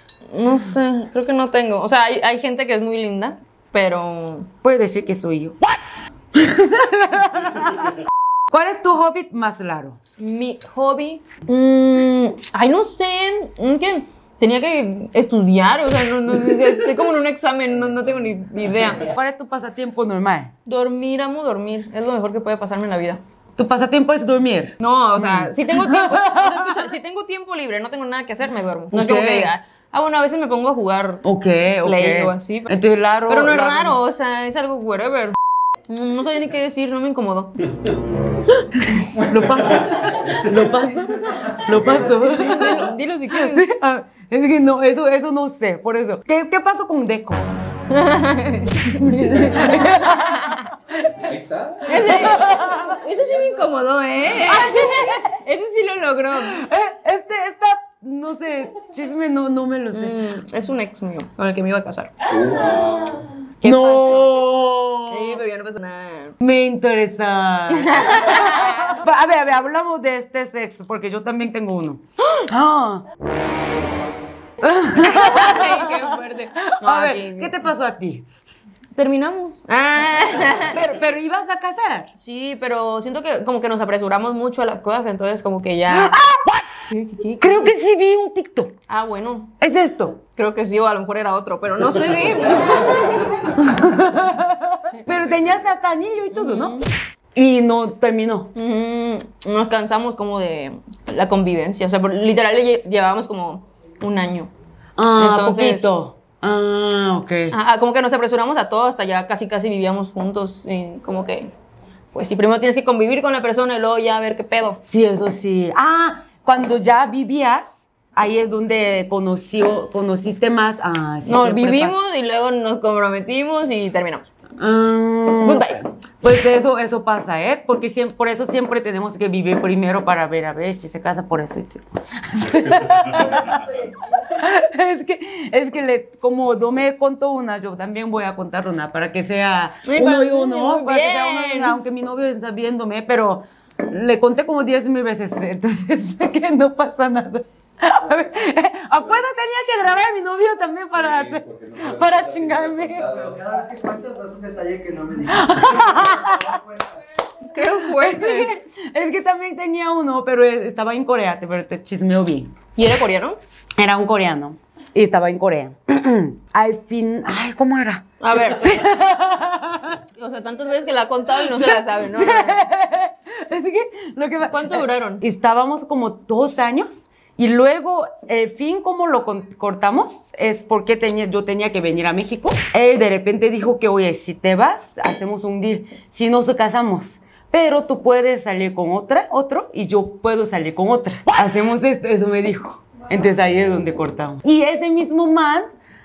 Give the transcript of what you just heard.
No sé, creo que no tengo. O sea, hay, hay gente que es muy linda, pero. puedes decir que soy yo. ¿Cuál es tu hobbit más raro? Mi hobby. mm, ay, no sé. mm, que tenía que estudiar, o sea, no- no- estoy como en un examen, no, no tengo ni idea. ¿Cuál es tu pasatiempo normal? Dormir, amo dormir. Es lo mejor que puede pasarme en la vida. Tu pasatiempo es dormir. No, o sea, si tengo tiempo, o sea, escucha, si tengo tiempo libre, no tengo nada que hacer, me duermo. No es como Ok. que diga, ah, bueno, a veces me pongo a jugar Ok, ok. play o así. Entonces, raro. Pero no es raro, o sea, es algo whatever. No, no sabía ni qué decir, no me incomodó. Lo paso. Lo paso. Lo paso. Dilo, dilo si quieres. Sí, ah, es que no, eso, eso no sé, por eso. ¿Qué, qué pasó con Deco? Eh, Ahí está. Ese, ese sí me incomodó, ¿eh? Eso sí lo logró. Eh, este, esta, no sé, chisme no, no me lo sé. Mm, es un ex mío con el que me iba a casar. ¿Qué ¡No! pasó? Sí, pero ya no pasó nada. Me interesa. Va, a ver, a ver, hablamos de este sexo, porque yo también tengo uno. Ah, Ay, qué fuerte. No, a ver, aquí- ¿qué te pasó a ti? Terminamos. Ah. Pero, pero ibas a casar. Sí, pero siento que como que nos apresuramos mucho a las cosas, entonces como que ¡Ah! ya... ¿Qué, qué, qué? Creo que sí vi un TikTok. Ah, bueno, Es esto. creo que sí, o a lo mejor era otro, pero no sé. sí. Pero tenías hasta anillo y todo, ¿no? Y no terminó. Mm, nos cansamos como de la convivencia, o sea, por- literal lle- llevábamos como un año. Ah, Entonces- poquito. Ah, ok. Ajá, como que nos apresuramos a todo, hasta ya casi casi vivíamos juntos y como que... Pues sí, primero tienes que convivir con la persona y luego ya ver qué pedo. Sí, eso sí. Ah, cuando ya vivías, ahí es donde conoció, conociste más. Ah, sí, Nos siempre vivimos y luego nos comprometimos y terminamos. pasa. Ah, Goodbye. Pues eso, eso pasa, ¿eh? Porque siem- por eso siempre tenemos que vivir primero para ver a ver si se casa por eso. y todo. es que, es que le, como no me contó una, yo también voy a contar una para que sea Sí, uno para- y uno, muy para que sea uno y bien. uno, aunque mi novio está viéndome, pero le conté como 10 mil veces, entonces sé que no pasa nada. A ver, afuera tenía que grabar a mi novio también para, Sí, hacer- porque no te lo para cuentas, chingarme. sí, te lo Pero he cada vez que cuentas das un detalle que no me dijiste. ¡Qué fuerte! Es que también tenía uno, pero e, estaba en Corea, te- pero te chismeo bien. ¿Y era coreano? Era un coreano y estaba en Corea. Al fin, ay, ¿cómo era? A ver. O sea, tantas veces que la ha contado y no se la sabe, ¿no? Es que lo que va- eh, ¿Cuánto duraron? Estábamos como dos años y luego el fin como lo con- cortamos es porque tenía, yo tenía que venir a México. Él de repente dijo que, oye, si te vas, hacemos un deal, si nos casamos. Pero tú puedes salir con otra, otro, y yo puedo salir con otra. Hacemos esto, eso me dijo. Entonces ahí es donde cortamos. Y ese mismo man